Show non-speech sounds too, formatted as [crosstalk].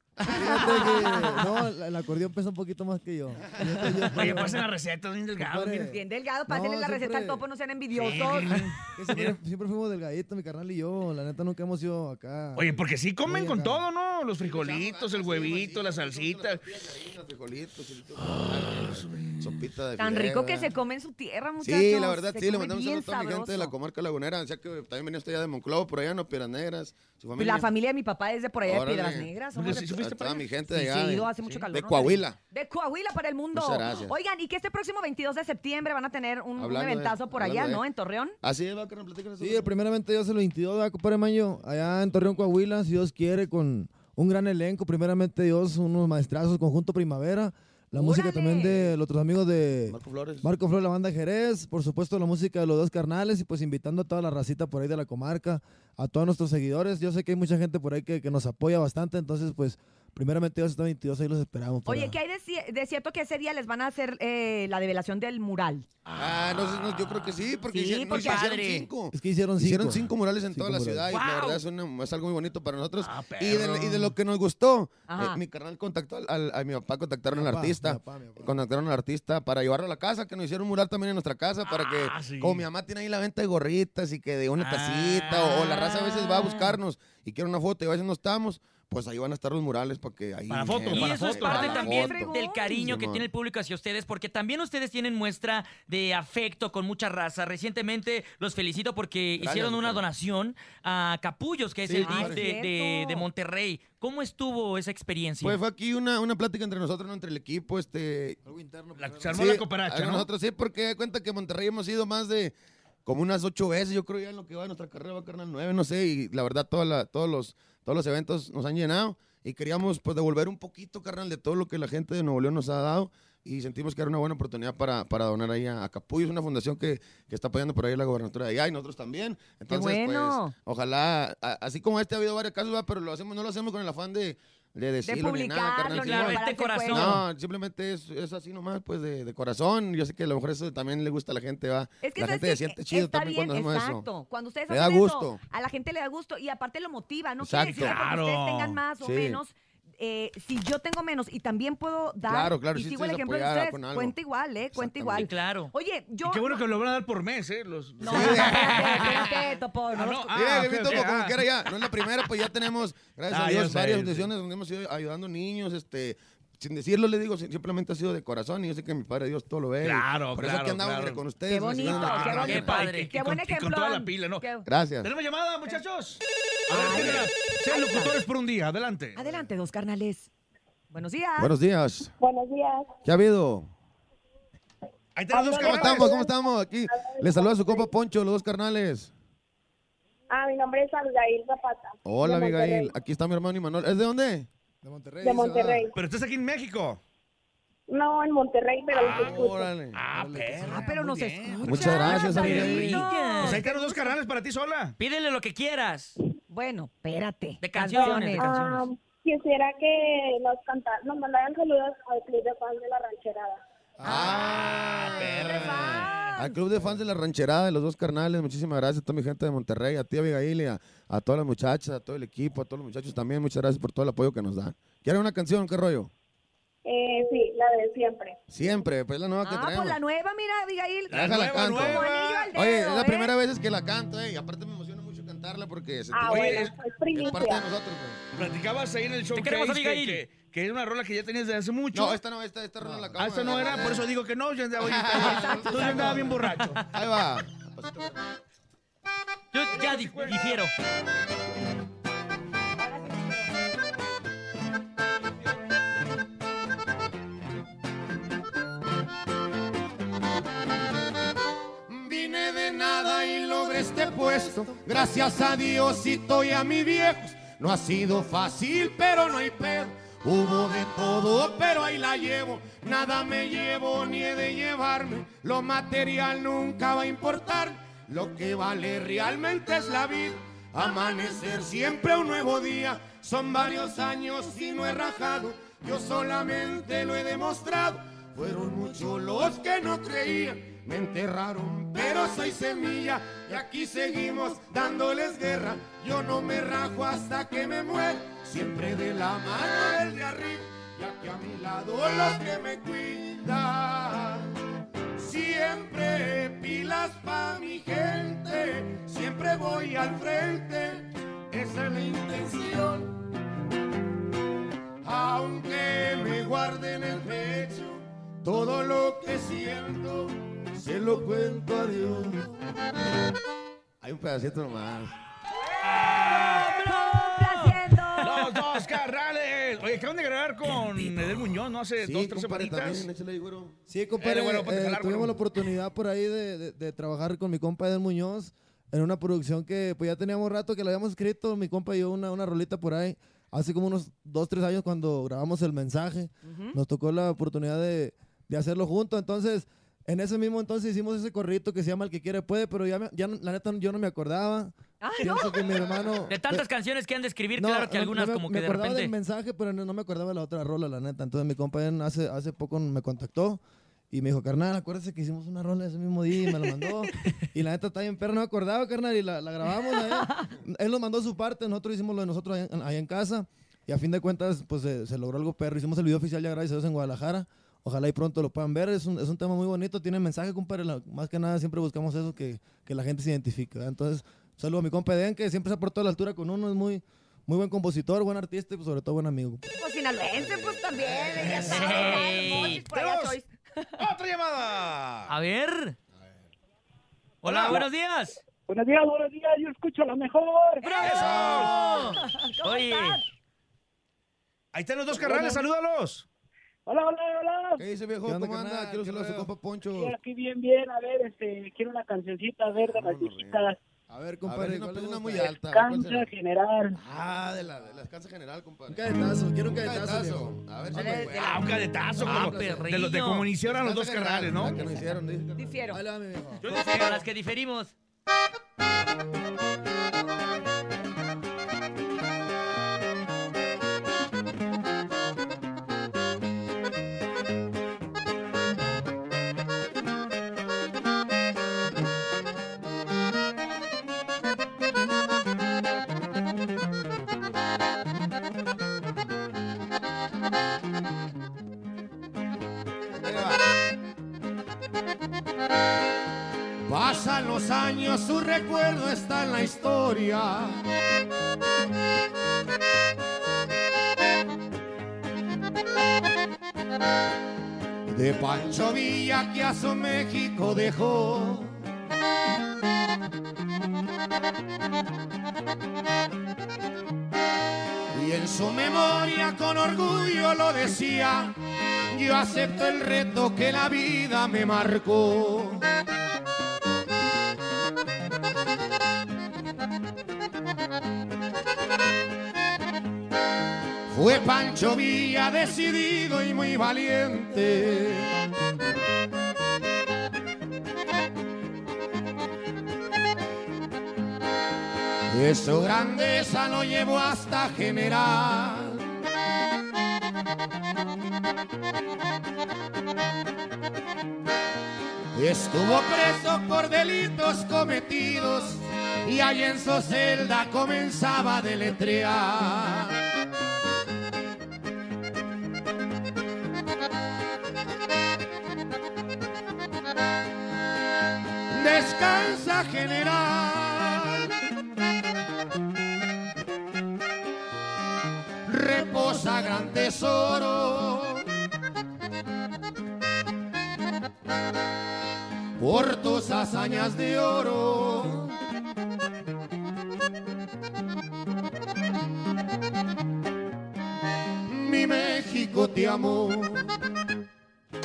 Fíjate que- No, el- el acordeón pesa un poquito más que [laughs] yo. Fíjate, yo- Oye, pasen la receta, bien delgado. Compadre, mira. Bien delgado, No, pásenle la receta siempre- al topo, no sean envidiosos. que siempre, siempre fuimos delgadito, mi carnal y yo. La neta nunca hemos ido acá. Oye, porque sí comen Sí, con acá. todo, ¿no? Los frijolitos, el huevito, la salsita. Frijolitos, chilito con carne, Sopita de Tan fideo, rico que ¿verdad? se come en su tierra, muchachos. Sí, la verdad, Se sí, le come mandamos un bien saludo a toda mi gente de la sabroso. comarca lagunera. O sea que también venía usted allá de Monclova, por allá, no, Piedras Negras, su Pues familia. la familia de mi papá es de por allá de Órale. Piedras Negras. Porque somos si de- supiste A para toda allá. mi gente Sí, de allá. sí, de- ido, hace mucho calor. De ¿no? Coahuila. De Coahuila para el mundo. Muchas gracias. Oigan, y que este próximo 22 de septiembre van a tener un, un Hablando de- eventazo por allá, hablando de- ¿no? En Torreón. Así es, va, carnal, platícanos. Sí, primeramente Dios el 22 va, compadre Maño, allá en Torreón, Coahuila, si Dios quiere, con un gran elenco. Primeramente Dios, unos maestrazos, Conjunto Primavera. La música ¡Órale! también de los otros amigos de Marco Flores. Marco Flores, la banda Jerez. Por supuesto, la música de los dos carnales y pues invitando a toda la racita por ahí de la comarca, a todos nuestros seguidores. Yo sé que hay mucha gente por ahí que, que nos apoya bastante, entonces pues Primeramente, Dios, hasta 22, ahí los esperamos. para- Oye, ¿qué hay de, ci- de cierto que ese día les van a hacer eh, la develación del mural? Ah, no, sé, no, yo creo que sí, porque, Sí, hicieron, no, porque hicieron padre. cinco. Es que hicieron cinco. Hicieron cinco murales en Cinco toda la murales. ciudad y la ¡Guau! verdad es, una- es algo muy bonito para nosotros. Ah, y, de, perro. y de lo que nos gustó, Ajá. eh, mi carnal contactó al, al- a mi papá, contactaron al papá, artista. mi papá, mi papá. Contactaron al artista para llevarlo a la casa, que nos hicieron un mural también en nuestra casa para que, Ah, sí. como mi mamá tiene ahí la venta de gorritas y que de una Ah. tacita o, o la raza a veces va a buscarnos y quiere una foto y a veces no estamos, pues ahí van a estar los murales para que ahí... Para foto, Y para eso es foto, parte para también foto. del cariño Sí, que mon. tiene el público hacia ustedes, porque también ustedes tienen muestra de afecto con mucha raza. Recientemente los felicito porque Gracias, hicieron una Ricardo. donación a Capullos, que es Sí, el Ah, claro. DIF de, de- de Monterrey. ¿Cómo estuvo esa experiencia? Pues fue aquí una, una plática entre nosotros, ¿no? entre el equipo, este, Algo interno. pues, La- algo- se armó Sí, la cooperacha, a ¿no? Nosotros sí, porque de cuenta que Monterrey hemos ido más de como unas ocho veces, yo creo ya en lo que va de nuestra carrera, va carnal nueve, no sé, y la verdad toda la- todos, los, todos los eventos nos han llenado y queríamos pues devolver un poquito, carnal, de todo lo que la gente de Nuevo León nos ha dado y sentimos que era una buena oportunidad para, para donar ahí a, a Capullo, es una fundación que, que está apoyando por ahí la gobernatura de allá y nosotros también. Entonces, bueno. pues, ojalá, a- así como este ha habido varios casos, va, pero lo hacemos, no lo hacemos con el afán de... De decirlo ni nada, carnal, publicarlo, sí, ni Claro, no. este compararse, corazón. pues. No, simplemente es, es así nomás, pues de, de corazón. Yo sé que a lo mejor eso también le gusta a la gente, va. Es que la ¿sabes gente se qué? siente chido Está también bien, cuando hacemos exacto. eso. Cuando ustedes Le da hacen eso, gusto. a la gente le da gusto y aparte lo motiva. No Exacto. quiere decir que porque ustedes Claro. tengan más o Sí. menos. eh, si yo tengo menos y también puedo dar Claro, claro, y sí, sigo el ustedes ejemplo de apoyar ustedes, con algo. cuenta igual, ¿eh? Cuenta Exactamente. Sí, igual. claro. Oye, yo... Y qué bueno que lo van a dar por mes, ¿eh? Los, No, Sí. [laughs] espérate, espérate, Topo, no Ah, los no, co- ah, Mira, ok, Gabito, ok, como- como ah. quiera ya. No es la primera, pues ya tenemos, gracias Ah, a ya Dios, sé, ya varias sé. fundaciones donde hemos ido ayudando niños, este. Sin decirlo, les digo, si- simplemente ha sido de corazón y yo sé que mi padre Dios todo lo ve. y Claro, Por eso claro, aquí andamos claro. mire, con ustedes. Qué bonito, enseñándoles qué aquí. bonito. Qué padre. Qué Y buen con- y con ejemplo. toda la pila, ¿no? Qué- Gracias. ¿Tenemos llamada, muchachos? A ver, tiene la- sean locutores por un día, adelante. Adelante, dos carnales. Buenos días. Buenos días. Buenos días. ¿Qué ha habido? Ahí tenemos dos ¿Cómo carnales. estamos? ¿Cómo estamos? Aquí les saluda su copa Poncho, los dos carnales. Ah, mi nombre es Abigail Zapata. Hola, De Monterrey. Abigail. Aquí está mi hermano Imanol. ¿Es de dónde? De Monterrey. De dice, ¿verdad? Monterrey. Pero estás aquí en México. No, en Monterrey, pero los escucho. Órale. Ah, perra, Ah, pero muy nos bien. escucha. Muchas gracias, Abigail. Ah. Abigail. Pues ahí tenemos dos carnales para ti sola. Pídele lo que quieras. Bueno, espérate. De canciones, de canciones. Ah, quisiera que nos cantar, nos mandaran saludos al club de fans de la rancherada. Ah, perra. Al club de fans de la rancherada de los dos carnales, muchísimas gracias a toda mi gente de Monterrey, a ti Abigail, y a, a todas las muchachas, a todo el equipo, a todos los muchachos también, muchas gracias por todo el apoyo que nos dan. ¿Quieren una canción? ¿Qué rollo? Eh, sí, la de siempre. Siempre, pues la nueva que Ah, traemos. pues la nueva, mira, Abigail. La Déjala nueva, canto. Como nueva. anillo al dedo, Oye, es la ¿eh? primera vez que la canto, eh, y aparte me emociona mucho cantarla porque se Ah, Oye, bueno, es- es es parte de primicia. nosotros. pues. Platicabas ahí en el show queremos, que, Abigail. que, que es una rola que ya tenías desde hace mucho. No, esta no, esta, esta rola la acabo Ah, esta de- no era, por eso digo que no. Yo andaba, ahorita- tú ya andaba bien borracho. Ahí va. Pasito, pues. Ah. Yo ya di- difiero. Vine de nada y logré este puesto. Gracias a Diosito y a mi viejos. No ha sido fácil, pero no hay pedo. Hubo de todo, pero ahí la llevo. Nada me llevo ni he de llevarme. Lo material nunca va a importar. Lo que vale realmente es la vida. Amanecer siempre un nuevo día. Son varios años y no he rajado. Yo solamente lo he demostrado. Fueron muchos los que no creían, me enterraron, pero soy semilla y aquí seguimos dándoles guerra. Yo no me rajo hasta que me muera, siempre de la mano del de arriba, ya que a mi lado los que me cuidan. Siempre pilas pa' mi gente, siempre voy al frente, esa es la intención aunque me guarde en el pecho todo lo que siento, se lo cuento a Dios. Hay un pedacito nomás. Complaciendo. Los dos carnales. Oye, acaban de grabar con Edel Muñoz, ¿no? Hace dos, tres semanitas. Sí, compadre, Eh, bueno, ponte a eh, jalar, tuvimos la bueno. oportunidad por ahí de, de- de trabajar con mi compa Edel Muñoz en una producción que pues ya teníamos rato que la habíamos escrito, mi compa y yo, una, una rolita por ahí, hace como unos dos, tres años cuando grabamos El Mensaje, nos tocó la oportunidad de, de hacerlo juntos, entonces en ese mismo entonces hicimos ese corrito que se llama El que quiere puede, pero ya, me- ya no- la neta yo no me acordaba, Ah, no. Pienso que mi hermano... De tantas canciones que han de escribir, Pues, No, claro que no, algunas no me- como me que de acordaba repente... del mensaje, pero no, no me acordaba de la otra rola, la neta. Entonces mi compa en- hace, hace poco me contactó y me dijo, carnal, acuérdese que hicimos una rola ese mismo día y me la [laughs] mandó. y la neta está bien perra, no me acordaba, carnal, y la, la grabamos. allá. Él nos mandó su parte, nosotros hicimos lo de nosotros allá en, allá en casa. Y a fin de cuentas, pues se, se logró algo perro. Hicimos el video oficial ya, gracias a Dios, en Guadalajara. Ojalá y pronto lo puedan ver. Es un, es un tema muy bonito, tiene mensaje, compadre. La- más que nada, siempre buscamos eso, que, que la gente se identifique. ¿verdad? Entonces, saludo a mi compa Eden, que siempre se ha portado a la altura con uno. Es muy, muy buen compositor, buen artista y pues, sobre todo buen amigo. Pues sinaloense, pues también. ya sabes, hay mochis por allá, Tenemos Choice. otra llamada. A ver. Hola, buenos días. Buenos días, buenos días, yo escucho la mejor. Oh. ¿Cómo [laughs] Oye. estás? Ahí están los dos carrales, salúdalos. Hola, hola, hola. ¿Qué dice, viejo? ¿Qué onda, ¿Cómo anda? carnal? Quiero ¿Qué saludar a su rollo? compa Poncho. Sí, aquí bien, bien, a ver, este, quiero una cancioncita, a ver, de las viejitas. A ver, A ver, compadre. una ¿cuál le persona gusta? muy Ah, alta. ¿cuál Cansa será? general. Ah, de la, de la descansa general, compadre. Un cadetazo, quiero un cadetazo, viejo. A ver si Dale, me- dale. Ah, un cadetazo. Ah, como- de los de perrillo. comunicación a los dos Descansa carrales, ¿no? general, la que nos hicieron, dice, carnal. Difiero. Ahí le va, mi Ah, viejo. Para las que diferimos. Ahí va. Pasan los años, su recuerdo está en la historia. De Pancho Villa que a su México dejó. Y en su memoria con orgullo lo decía, yo acepto el reto que la vida me marcó. Fue Pancho Villa decidido y muy valiente. De su grandeza lo llevó hasta general. Estuvo preso por delitos cometidos y ahí en su celda comenzaba a deletrear. Descansa general. Reposa gran tesoro. por tus hazañas de oro. Mi México te amó. Complacido,